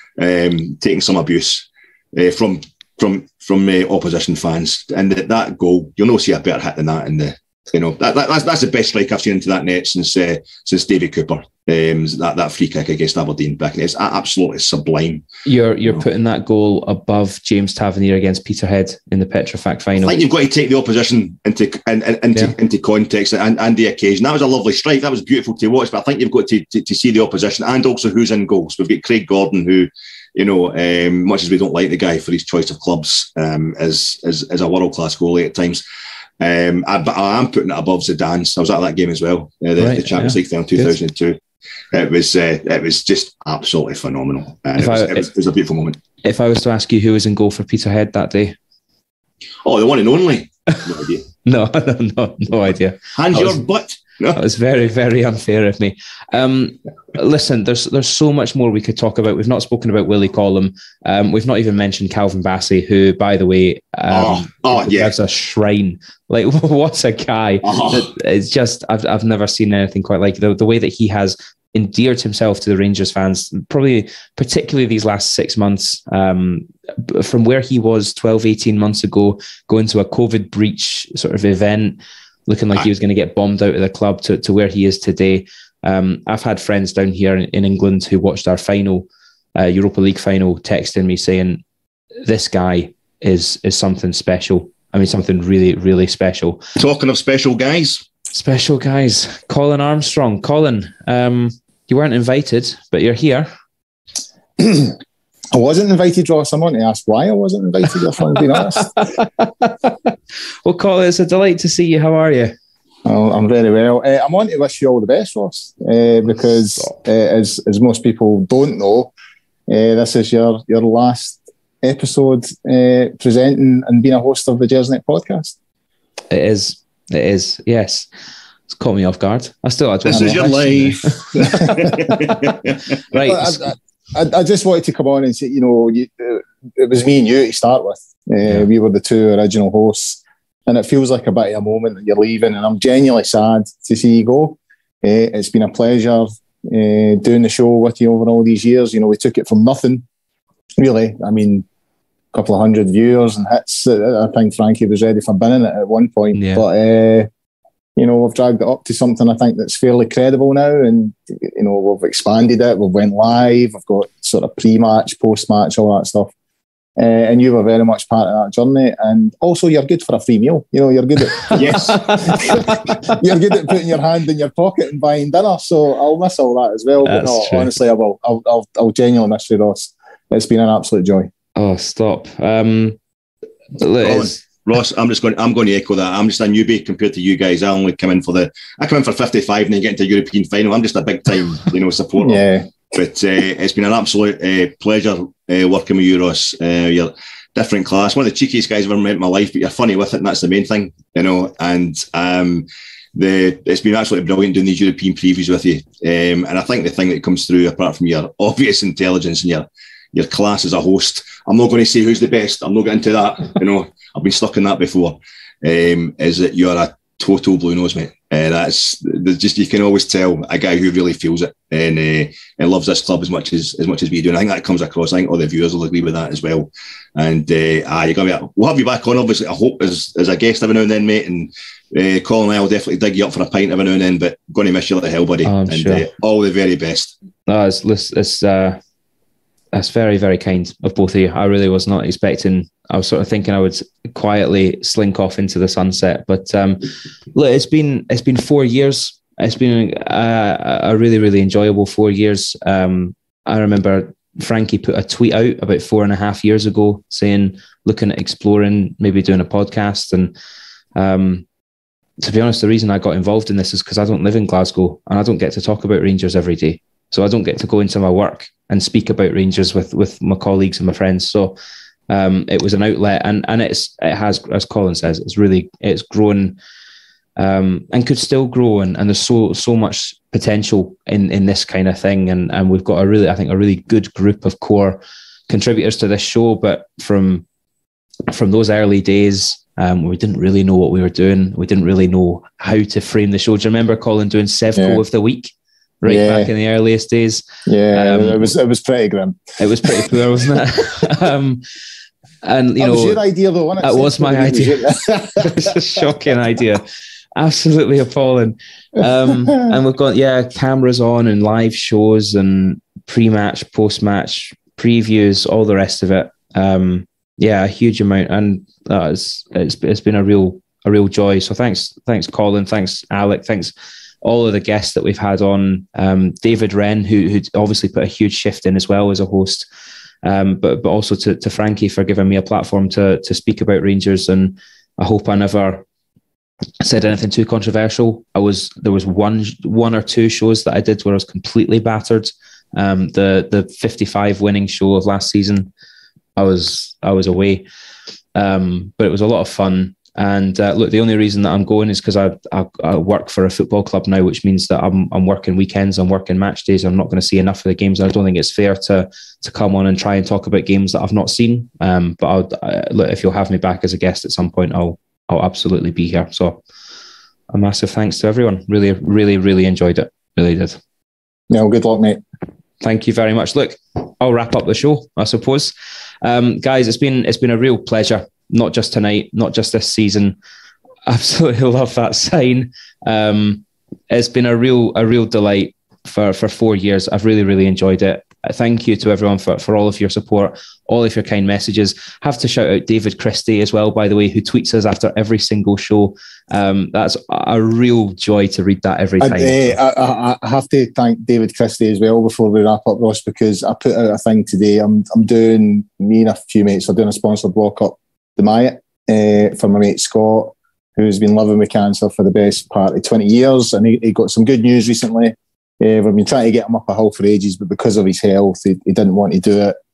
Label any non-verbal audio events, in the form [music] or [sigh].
um, taking some abuse uh, from from from uh, opposition fans, and that, that goal you'll not see a better hit than that in the you know that, that, that's that's the best strike I've seen into that net since uh, since David Cooper. Um, that that free kick against Aberdeen back in it's absolutely sublime. You're you're putting that goal above James Tavernier against Peterhead in the Petrofac final. I think you've got to take the opposition into and, and, into yeah. into context and, and the occasion. That was a lovely strike. That was beautiful to watch. But I think you've got to, to, to see the opposition and also who's in goals. We've got Craig Gordon who you know, um, much as we don't like the guy for his choice of clubs, um, as as, as a world class goalie at times. Um, I, but I am putting it above Zidane's. I was at that game as well, uh, the, right, the, Champions yeah. League in 2002. It was uh, it was just absolutely phenomenal. Uh, it, was, I, it, was, it, was, a beautiful moment. If I was to ask you who was in goal for Peterhead that day, oh, the one and only. [laughs] No idea. no, [laughs] no, no, no idea. Hands your butt. No. That was very, very unfair of me. Um, listen, there's there's so much more we could talk about. We've not spoken about Willie Collum. Um, we've not even mentioned Calvin Bassey, who, by the way, um, oh, oh yeah, a shrine. Like, [laughs] what's a guy? Oh. It's just I've I've never seen anything quite like the the way that he has endeared himself to the Rangers fans, probably particularly these last six months, um, from where he was 12, 18 months ago, going to a COVID breach sort of event looking like he was going to get bombed out of the club to, to where he is today. Um, I've had friends down here in, in, England who watched our final, uh, Europa League final, texting me saying, "This guy is is something special. I mean, something really, really special." Talking of special guys, special guys, Colin Armstrong. Colin, um, you weren't invited, but you're here. [clears throat] I wasn't invited, Ross. I'm going to ask why I wasn't invited, if I'm being honest. [laughs] well, Colin, it's a delight to see you. How are you? Oh, I'm very well. Uh, I'm on to wish you all the best, Ross, uh, because uh, as as most people don't know, uh, this is your your last episode uh, presenting and being a host of the Gersnet podcast. It is. It is. Yes. It's caught me off guard. I still. had. This is your life. [laughs] [laughs] right. I, I, I, just wanted to come on and say, you know, you, uh, it was me and you to start with. Uh, yeah. We were the two original hosts, and it feels like a bit of a moment that you're leaving. And I'm genuinely sad to see you go. Uh, it's been a pleasure uh, doing the show with you over all these years. You know, we took it from nothing, really. I mean, a couple of hundred viewers and hits. I think Frankie was ready for binning it at one point, yeah. but uh, you know, we've dragged it up to something I think that's fairly credible now, and you know, we've expanded it. We've went live. We've got sort of pre-match, post-match, all that stuff. Uh, and you were very much part of that journey. And also, you're good for a free meal. You know, you're good at [laughs] yes, [laughs] you're good at putting your hand in your pocket and buying dinner. So I'll miss all that as well. That's but no, true. honestly, I will. I'll, I'll, I'll genuinely miss you, Ross. It's been an absolute joy. Oh, stop. Um, Ross, I'm just going. I'm going to echo that. I'm just a newbie compared to you guys. I only come in for the. I come in for 55 and then get into European final. I'm just a big time, you know, supporter. yeah. But uh, it's been an absolute uh, pleasure uh, working with you, Ross. Uh, you're different class, one of the cheekiest guys I've ever met in my life. But you're funny with it, and that's the main thing, you know. And um, the it's been absolutely brilliant doing these European previews with you. Um, and I think the thing that comes through, apart from your obvious intelligence and your your class as a host. I'm not going to say who's the best. I'm not getting into that. You know, [laughs] I've been stuck in that before. Um, is that you're a total blue nose, mate. Uh, that's just you can always tell a guy who really feels it and uh, and loves this club as much as as much as we do. And I think that comes across. I think all the viewers will agree with that as well. And uh, ah, you're gonna be. We'll have you back on, obviously. I hope as as a guest every now and then, mate. And uh, Colin and I will definitely dig you up for a pint every now and then. But going to miss you like hell, buddy. Oh, and sure. uh, all the very best. No, it's it's uh, that's very very kind of both of you. I really was not expecting. I was sort of thinking I would quietly slink off into the sunset, but um, look, it's been it's been four years. It's been a, a really really enjoyable four years. Um, I remember Frankie put a tweet out about four and a half years ago saying looking at exploring maybe doing a podcast and um, to be honest, the reason I got involved in this is because I don't live in Glasgow and I don't get to talk about Rangers every day. So I don't get to go into my work and speak about Rangers with with my colleagues and my friends. So um, it was an outlet, and and it's it has, as Colin says, it's really it's grown um, and could still grow, and, and there's so so much potential in in this kind of thing, and and we've got a really I think a really good group of core contributors to this show. But from from those early days, um, we didn't really know what we were doing. We didn't really know how to frame the show. Do you remember Colin doing Sevco Yeah. of the week? Right Yeah. back in the earliest days. Yeah, Um, it was it was pretty grim. It was pretty poor, wasn't it? [laughs] um, and you that know, was your idea, though. wasn't it? that was my idea. your- [laughs] [laughs] it's a shocking idea. Absolutely appalling. Um, and we've got yeah, cameras on and live shows and pre-match, post-match previews, all the rest of it. Um, yeah, a huge amount, and uh, it's, it's it's been a real a real joy. So thanks, thanks, Colin, thanks, Alec, thanks all of the guests that we've had on. Um, David Wren, who who obviously put a huge shift in as well as a host. Um, but but also to, to Frankie for giving me a platform to to speak about Rangers, and I hope I never said anything too controversial. I was there was one one or two shows that I did where I was completely battered. Um, the the 55 winning show of last season, I was I was away, um, but it was a lot of fun. And uh, look, the only reason that I'm going is because I, I I work for a football club now, which means that I'm I'm working weekends, I'm working match days. I'm not going to see enough of the games. I don't think it's fair to to come on and try and talk about games that I've not seen. Um, but I'll, uh, look, if you'll have me back as a guest at some point, I'll I'll absolutely be here. So a massive thanks to everyone. Really, really, really enjoyed it. Really did. Yeah, well, good luck, mate. Thank you very much. Look, I'll wrap up the show, I suppose. Um, guys, it's been it's been a real pleasure. Not just tonight, not just this season. [laughs] Absolutely love that sign. Um, it's been a real a real delight for for four years. I've really really enjoyed it. Thank you to everyone for, for all of your support, all of your kind messages. Have to shout out David Christie as well, by the way, who tweets us after every single show. Um, that's a real joy to read that every time. I, uh, I, I- I have to thank David Christie as well before we wrap up, Ross, because I put out a thing today. I'm I'm doing me and a few mates are doing a sponsored walk up the Myatt uh, for my mate Scott, who's been living with cancer for the best part of 20 years, and he, he got some good news recently. Uh, we've been trying to get him up a hill for ages, but because of his health, he, he didn't want to do it.